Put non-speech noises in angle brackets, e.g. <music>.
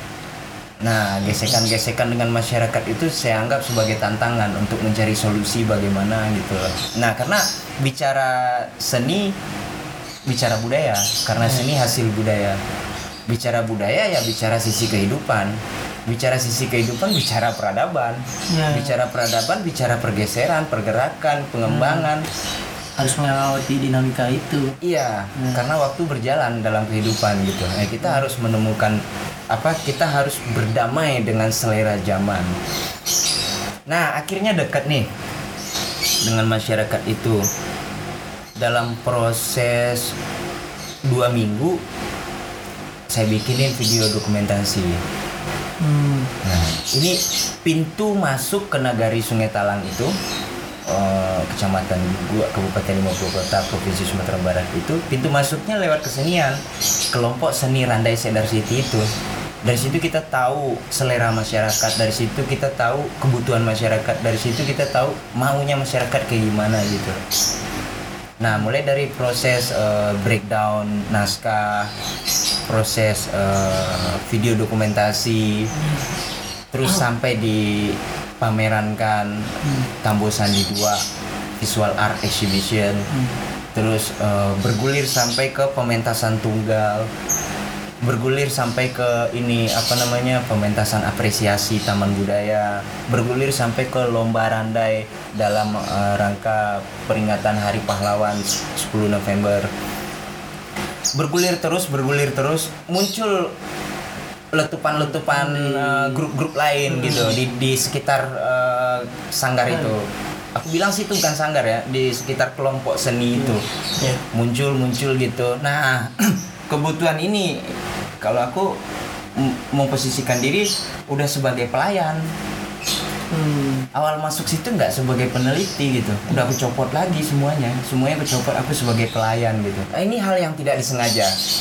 Nah, gesekan-gesekan dengan masyarakat itu saya anggap sebagai tantangan untuk mencari solusi bagaimana gitu. loh. Nah, karena bicara seni, bicara budaya, karena seni hasil budaya. Bicara budaya ya bicara sisi kehidupan. Bicara sisi kehidupan bicara peradaban. Ya. Bicara peradaban bicara pergeseran, pergerakan, pengembangan. Harus melewati dinamika itu. Iya, Hmm. karena waktu berjalan dalam kehidupan gitu. Nah, kita harus menemukan apa? Kita harus berdamai dengan selera zaman. Nah, akhirnya dekat nih dengan masyarakat itu. Dalam proses dua minggu, saya bikinin video dokumentasi. Hmm. Nah, ini pintu masuk ke nagari Sungai Talang itu eh, kecamatan gua Kabupaten 50 Kota Provinsi Sumatera Barat itu pintu masuknya lewat kesenian kelompok seni Randai Sedar City itu dari situ kita tahu selera masyarakat dari situ kita tahu kebutuhan masyarakat dari situ kita tahu maunya masyarakat kayak gimana gitu. Nah, mulai dari proses eh, breakdown naskah, proses eh, video dokumentasi, terus sampai dipamerankan Tambo Sandi 2 visual art exhibition, terus eh, bergulir sampai ke pementasan tunggal, bergulir sampai ke ini apa namanya pementasan apresiasi taman budaya bergulir sampai ke lomba randai dalam eh, rangka peringatan Hari Pahlawan 10 November bergulir terus bergulir terus muncul letupan-letupan eh, grup-grup lain gitu di di sekitar eh, sanggar itu. Aku bilang sih itu bukan sanggar ya, di sekitar kelompok seni itu Ya. muncul-muncul gitu. Nah, <clears throat> kebutuhan ini kalau aku memposisikan diri udah sebagai pelayan. Hmm. Awal masuk situ nggak sebagai peneliti gitu. Udah aku copot lagi semuanya. Semuanya aku copot aku sebagai pelayan gitu. Nah, ini hal yang tidak disengaja.